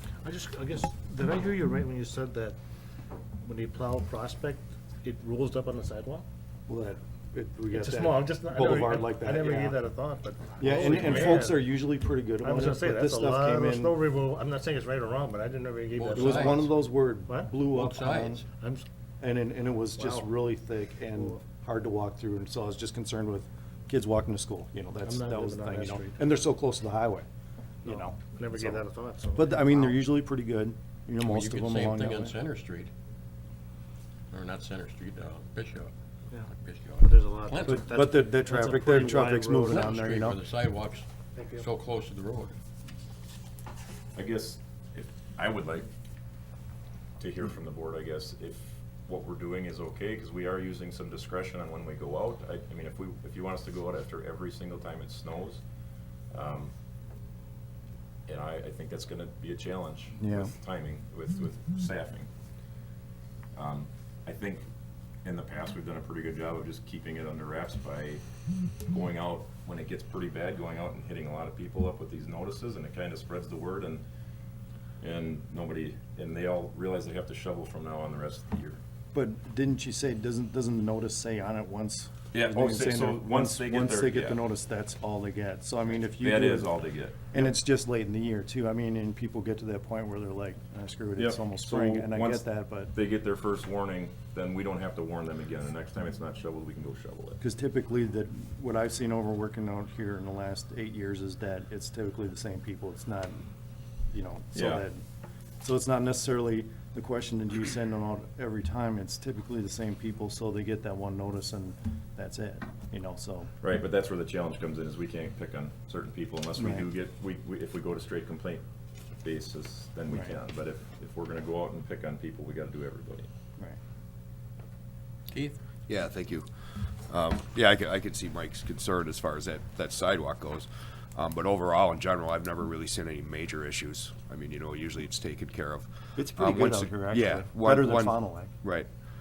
I just, I guess, did I hear you right when you said that when you plow Prospect, it rolls up on the sidewalk? Well, that, it- we got It's just that small, I'm just, not- I never, Boulevard like I that, never yeah. gave that a thought, but. Yeah, and, Holy and man. folks are usually pretty good I about was it, gonna say, but this that's a stuff lot came of in. snow removal, I'm not saying it's right or wrong, but I didn't ever give that. It was thought. one of those where it What? blew Both up on, sides. I'm, s- and, it- and it was just Wow. really thick and hard to walk through, and so I was just concerned with kids walking to school, you know, that's, not that was the living on thing, you that know? street. And they're so close to the highway, you No, know? never so- gave that a thought, so. But, I mean, they're usually pretty good, you know, Well, most of them You along could same that thing on way. Center Street. Or not Center Street, uh, Bishop. Yeah. Not Bishop. But there's a lot. Clinton. But, That's- but the, the that's a traffic, the pretty wide traffic's road. moving Clinton on there, you Street know? Where the sidewalk's Thank you. so close to the road. I guess, if, I would like to hear from the board, I guess, if what we're doing is okay, because we are using some discretion on when we go out. I, I mean, if we, if you want us to go out after every single time it snows, um, and I, I think that's gonna be a challenge Yeah. with timing, with, with staffing. Um, I think in the past, we've done a pretty good job of just keeping it under wraps by going out, when it gets pretty bad, going out and hitting a lot of people up with these notices, and it kind of spreads the word, and, and nobody, and they all realize they have to shovel from now on the rest of the year. But didn't you say, doesn't, doesn't the notice say on it once? Yeah, Doesn't it oh, say- say so that once they get Once their- they get the yeah. notice, that's all they get, so I mean, if you do. That is it- all they get. And it's just late in the year too. I mean, and people get to that point where they're like, "Ah, screw it, it's Yep. almost So spring, and I once get that, but, They get their first warning, then we don't have to warn them again. The next time it's not shoveled, we can go shovel it. because typically that, what I've seen over working out here in the last eight years is that it's typically the same people. It's not, you know, so Yeah. that, so it's not necessarily the question that you send them out every time. It's typically the same people, so they get that one notice and that's it, you know, so. Right, but that's where the challenge comes in, is we can't pick on certain people unless we Right. do get, we, we- if we go to straight complaint basis, then we Right. can. But if, if we're gonna go out and pick on people, we gotta do everybody. Right. Keith? Yeah, thank you. Um, Yeah, I could, I could see Mike's concern as far as that, that sidewalk goes. Um, But overall, in general, I've never really seen any major issues. I mean, you know, usually it's taken care of. It's pretty Um, good one out su- here, Yeah. actually. one- Better than one- Fond du Lac. Right.